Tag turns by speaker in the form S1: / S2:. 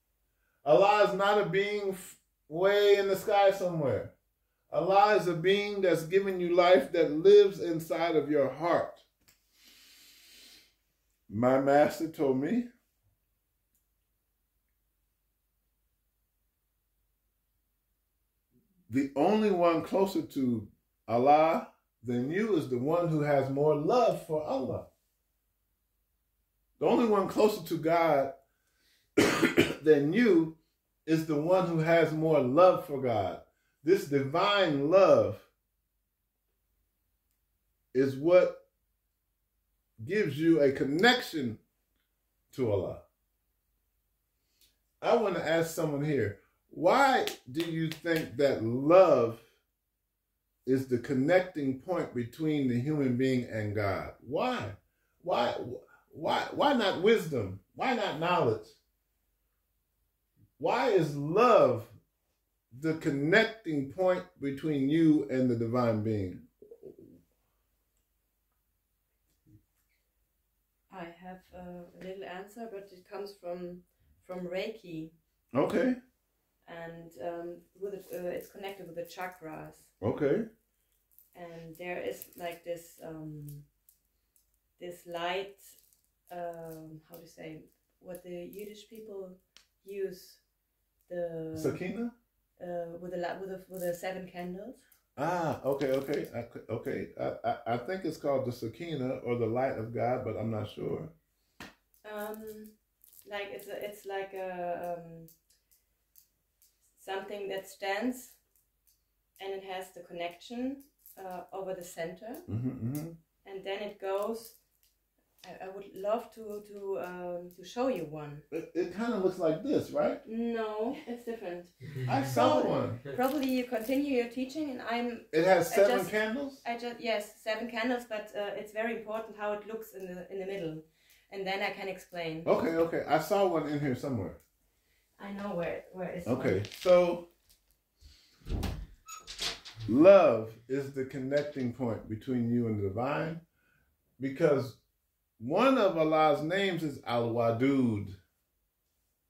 S1: Allah is not a being way in the sky somewhere. Allah is a being that's giving you life that lives inside of your heart. My master told me the only one closer to Allah than you is the one who has more love for Allah. The only one closer to God than you is the one who has more love for God. This divine love is what gives you a connection to Allah. I want to ask someone here why do you think that love is the connecting point between the human being and God? Why? Why why why not wisdom? Why not knowledge? Why is love the connecting point between you and the divine being?
S2: I have a little answer, but it comes from from Reiki.
S1: Okay
S2: and um, with it, uh, it's connected with the chakras.
S1: Okay.
S2: And there is like this um, this light, um, how to say, what the Yiddish people use the
S1: Sakina.
S2: Uh, with the with the with the seven candles.
S1: Ah, okay, okay, okay. I, I, I think it's called the Sakina or the light of God, but I'm not sure.
S2: Um, like it's a, it's like a um, something that stands, and it has the connection uh, over the center,
S1: mm-hmm, mm-hmm.
S2: and then it goes. I, I would love to to um, to show you one.
S1: It, it kind of looks like this, right?
S2: No, it's different.
S1: I saw one.
S2: Probably you continue your teaching, and I'm.
S1: It has seven
S2: I just,
S1: candles.
S2: I just yes, seven candles, but uh, it's very important how it looks in the in the middle, and then I can explain.
S1: Okay, okay. I saw one in here somewhere.
S2: I know where where is.
S1: Okay, one. so love is the connecting point between you and the divine, because one of Allah's names is Al Wadud.